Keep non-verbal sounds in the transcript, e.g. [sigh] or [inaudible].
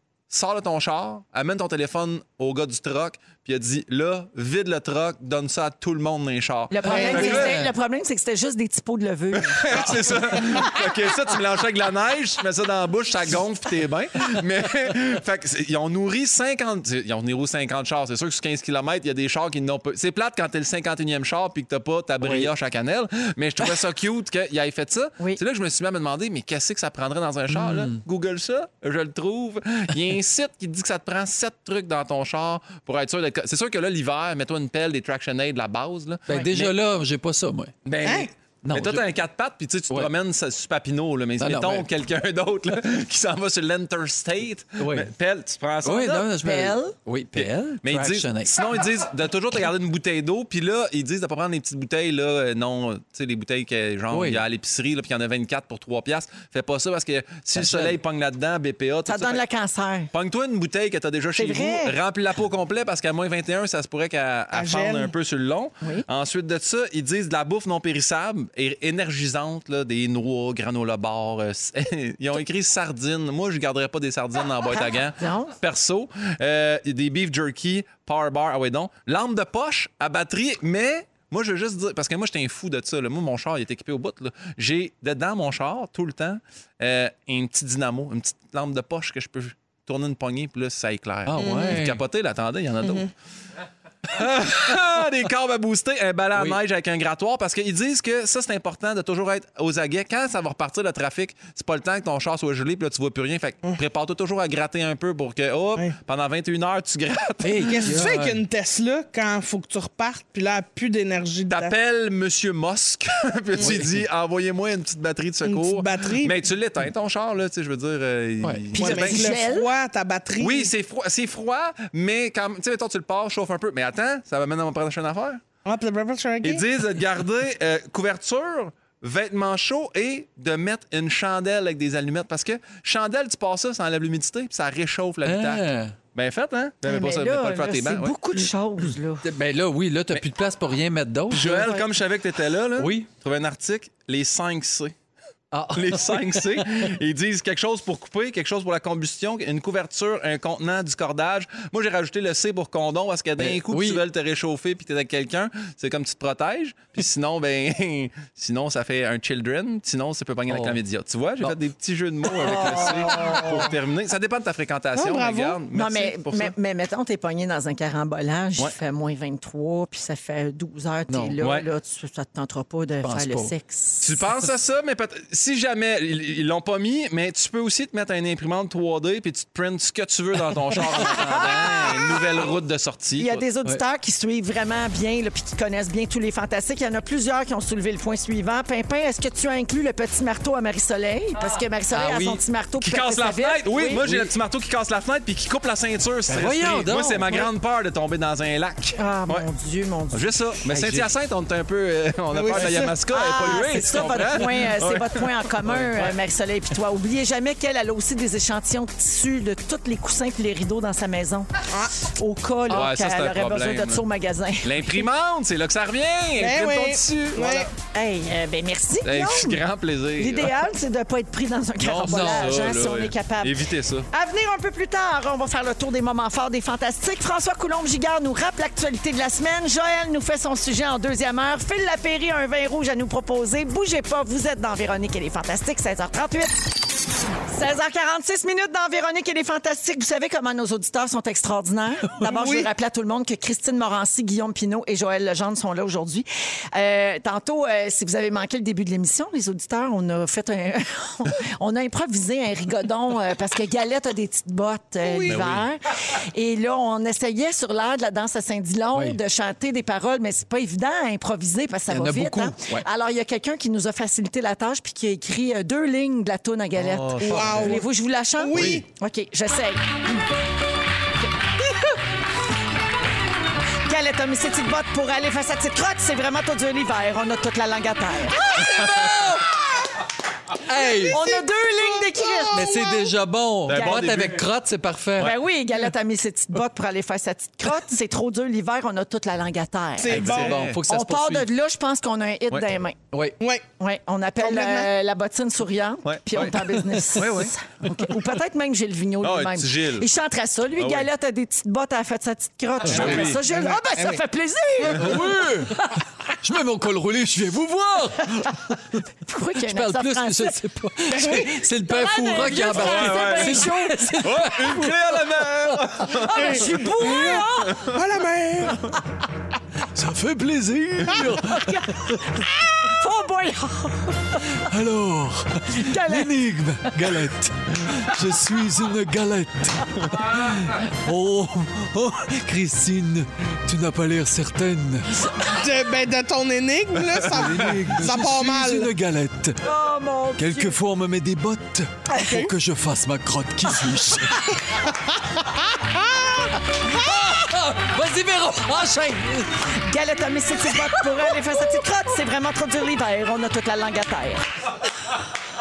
Sors de ton char, amène ton téléphone au gars du truck. Puis il a dit Là, vide le truck, donne ça à tout le monde dans les chars. Le problème, Fait c'est que que là- c'était- le problème, c'est que c'était juste des typos de [laughs] levure. c'est ça. Fait que ça, tu mélanges ça avec de la neige, tu mets ça dans la bouche, ça gonfle, puis t'es bien. Mais, [laughs] fait que c'est- ils ont nourri 50... c'est- Ils ont nourri 50 chars. C'est sûr que sur 15 km, il y a des chars qui n'ont pas... C'est plate quand t'es le 51e char puis que t'as pas ta brioche à cannelle, mais je trouvais ça cute qu'il ait fait ça. Oui. C'est là que je me suis mis à me demander, mais qu'est-ce que ça prendrait dans un char, là? Hmm. Google ça, je le trouve. Il y a un site qui dit que ça te prend 7 trucs dans ton char pour être sûr d'être... C'est sûr que là, l'hiver, mets-toi une pelle, des traction aid, de la base, là. Ben, déjà là, j'ai pas ça, moi. Ben, Hein? Non, mais toi, je- t'as un quatre pattes, puis tu sais, tu te Ouais. promènes sur sur Papineau, là, mais Ah non, mettons ben- quelqu'un d'autre là, [laughs] qui s'en va sur l'Interstate. Ouais. Mais, Pelle, tu prends ça. Oui, là? non, non, je me- Pelle. Oui, pelle. mais ils disent, Traction Aid. sinon, ils disent de toujours te garder une bouteille d'eau, puis là, ils disent de pas prendre les petites bouteilles, là, euh, non, tu sais, les bouteilles que, genre, Oui. il y a à l'épicerie, là, puis il y en a 24 pour 3 piastres. Fais pas ça parce que si le soleil gèle. pogne là-dedans, BPA, tout Ça donne fait- le cancer. Pogne-toi une bouteille que t'as déjà chez vrai. vous, remplis la peau au complet parce qu'à moins 21, ça se pourrait qu'elle elle Elle fende gèle. un peu sur le long. Ensuite de ça, ils disent de la bouffe non périssable et énergisante, là, des noix, granola bar. euh, [laughs] ils ont écrit sardines. Moi, je garderais pas des sardines dans la boîte à gants. Non. Perso, Euh, des beef jerky, power bar, ah ouais donc. Lampe de poche à batterie, mais... Moi, je veux juste dire, parce que moi, j'étais un fou de ça. là. Moi, mon char, il est équipé au bout. là. J'ai dedans mon char, tout le temps, euh, un petit dynamo, une petite lampe de poche que je peux tourner une poignée, puis là, ça éclaire. Ah ouais. Vous capotez, là, attendez, il y en a d'autres. Ah, des câbles à booster, un ballon à Oui. neige avec un grattoir, parce qu'ils disent que ça, c'est important de toujours être aux aguets. Quand ça va repartir le trafic, c'est pas le temps que ton char soit gelé, puis là, tu vois plus rien. Fait que Hein. prépare-toi toujours à gratter un peu pour que, hop, pendant 21 heures, tu grattes. Hey, Qu'est-ce que tu fais God. [laughs] avec une Tesla quand faut que tu repartes, puis là, elle a plus d'énergie dedans? T'appelles Monsieur Musk, [laughs] puis tu dis envoyez-moi une petite batterie de secours. petite batterie. Mais tu l'éteins, ton char, là, tu sais, je veux dire. euh, il- Ouais. il- Puis Ouais, c'est mais bien- il le gèle. froid, ta batterie. Oui, c'est froid, c'est froid, mais quand tu sais, mettons, tu le pars, chauffe un peu. Mais attends, ça m'amène à mon prochaine affaire. Ah, puis le- Ils disent de garder euh, couverture, vêtements chauds et de mettre une chandelle avec des allumettes. Parce que chandelle, tu passes ça, ça enlève l'humidité, puis ça réchauffe l'habitacle. Ah. Ben fait, hein? Ben, Ah, mais pas Mais ça, là, mais pas le faire là, à c'est tes bancs, ouais. beaucoup de choses, là. Ben là, oui, là, t'as plus de place pour rien mettre d'autre. Joël, comme je savais que t'étais là, là, Oui. je trouvais un article, les 5 C. Ah. [laughs] les 5C. Ils disent quelque chose pour couper, quelque chose pour la combustion, une couverture, un contenant, du cordage. Moi, j'ai rajouté le C pour condom parce que d'un Ben, coup, oui. tu veux te réchauffer puis t'es avec quelqu'un, c'est comme tu te protèges. Puis sinon, ben, [laughs] sinon, ça fait un children. Sinon, ça peut pogner avec Oh. la média. Tu vois, j'ai Bon. fait des petits jeux de mots avec le C pour terminer. Ça dépend de ta fréquentation, Ah, bravo. regarde. Non, Merci mais, pour mais, ça. mais mettons, t'es pogné dans un carambolage, il Ouais. fait moins 23, puis ça fait 12 heures que Non. t'es là, Ouais. là tu, ça te tentera pas de pense faire le pas. sexe. Tu penses à ça, mais peut- si jamais ils ils l'ont pas mis, mais tu peux aussi te mettre un imprimante 3D puis tu te printes ce que tu veux dans ton char [laughs] en attendant une nouvelle route de sortie. Il y a des auditeurs qui suivent vraiment bien, là, puis qui connaissent bien tous les fantastiques. Il y en a plusieurs qui ont soulevé le point suivant. Pimpin, est-ce que tu as inclus le petit marteau à Marie-Soleil? Parce que Marie-Soleil Ah a oui. son petit marteau qui pour casse percer la sa vitre. fenêtre. Oui, moi j'ai Oui. le petit marteau qui casse la fenêtre puis qui coupe la ceinture. c'est voyons resté. Moi donc. c'est ma Oui. grande peur de tomber dans un lac. Ah, Ouais. mon Dieu, mon Dieu. Juste ça. Mais Hey, Saint-Hyacinthe, on est un peu. euh, on a Oui, peur de c'est la ça. Yamaska, elle est Ah, polluée. c'est tu ça votre comprends? point, euh, c'est votre point points en commun, euh, Marie-Soleil et toi. Oubliez jamais qu'elle elle a aussi des échantillons de tissu de tous les coussins et les rideaux dans sa maison. Au cas là, Ouais, ça, c'est qu'elle un aurait besoin problème, de tout au magasin. L'imprimante, c'est là que ça revient. Ben Imprime oui. ton tissu. Oui. Voilà. Hey, euh, ben merci. Avec Guillaume. grand plaisir. L'idéal, c'est de ne pas être pris dans un Non, carambolage, ça, hein, si là, on ouais. est capable. Évitez ça. À venir un peu plus tard, on va faire le tour des moments forts des fantastiques. François Coulombe-Gigard nous rappe l'actualité de la semaine. Joël nous fait son sujet en deuxième heure. Phil Lapéry a un vin rouge à nous proposer. Bougez pas, vous êtes dans Véronique et les Fantastiques, 16h38. 16h46 minutes dans Véronique et les Fantastiques. Vous savez comment nos auditeurs sont extraordinaires. D'abord, je Oui. veux rappeler à tout le monde que Christine Morancy, Guillaume Pinault et Joël Legendre sont là aujourd'hui. Euh, tantôt, euh, si vous avez manqué le début de l'émission, les auditeurs, on a fait un... [laughs] on a improvisé un rigodon euh, parce que Galette a des petites bottes euh, Oui. Ben l'hiver. Et là, on essayait sur l'air de la danse à Saint-Dilon Oui. de chanter des paroles, mais c'est pas évident à improviser parce que ça Il y en va a vite. beaucoup, hein. ouais. Alors, il y a quelqu'un qui nous a facilité la tâche puis qui a écrit euh, deux lignes de la toune à Galette. Ah, Wow. Voulez-vous que je vous la chante? Oui. OK, j'essaye. Galette a mis ses petites bottes pour aller faire sa petite crotte. C'est vraiment tout dur l'hiver. On a toute la langue à terre. [laughs] Hey! On a deux lignes d'écrite. Mais c'est déjà bon. C'est un Ben, bon Boîte début. avec crotte, c'est parfait. Ben oui, Galette a mis ses petites bottes pour aller faire sa petite crotte. C'est trop dur l'hiver. On a toute la langue à terre. C'est C'est bon. bon, faut que ça On se part poursuive. de là, je pense qu'on a un hit Ouais. dans les mains. Oui. Ouais. Oui, on appelle Complètement. euh, la bottine souriante, Ouais, puis on ouais. est en business. Ouais, ouais. OK. Ou peut-être même Gilles Vigneault Ah, un lui-même. petit Gilles. Il chanterait ça. Lui, Ah, oui. Galette a des petites bottes, elle a fait sa petite crotte. Je chanterais oui. ça, Gilles. Ah, ben, Ah, ça oui. fait plaisir! Oui! Je mets mon col roulé, je vais vous voir! Pourquoi qu'il y a Je un parle accent plus, mais je français? Ben sais pas. C'est- C'est le père Foura qui a français embarqué. bien C'est [laughs] chaud! Oh, une clé à la mer! Ah, ben, je suis bourré, hein! Ah, la mère! Ça fait plaisir! Faut boire! Alors, Galette. l'énigme, galette. Je suis une [laughs] galette. Oh, oh, Christine, tu n'as pas l'air certaine. De, ben, de ton énigme, là, ça, L'énigme, ça je part suis mal. une galette. Oh, mon Dieu. Quelquefois, on me met des bottes pour que je fasse ma crotte. Qui suis-je? Ah! Vas-y, Véro, enchaîne! Galette a mis ses petites bottes pour aller faire sa petite crotte. C'est vraiment trop dur l'hiver. On a toute la langue à terre.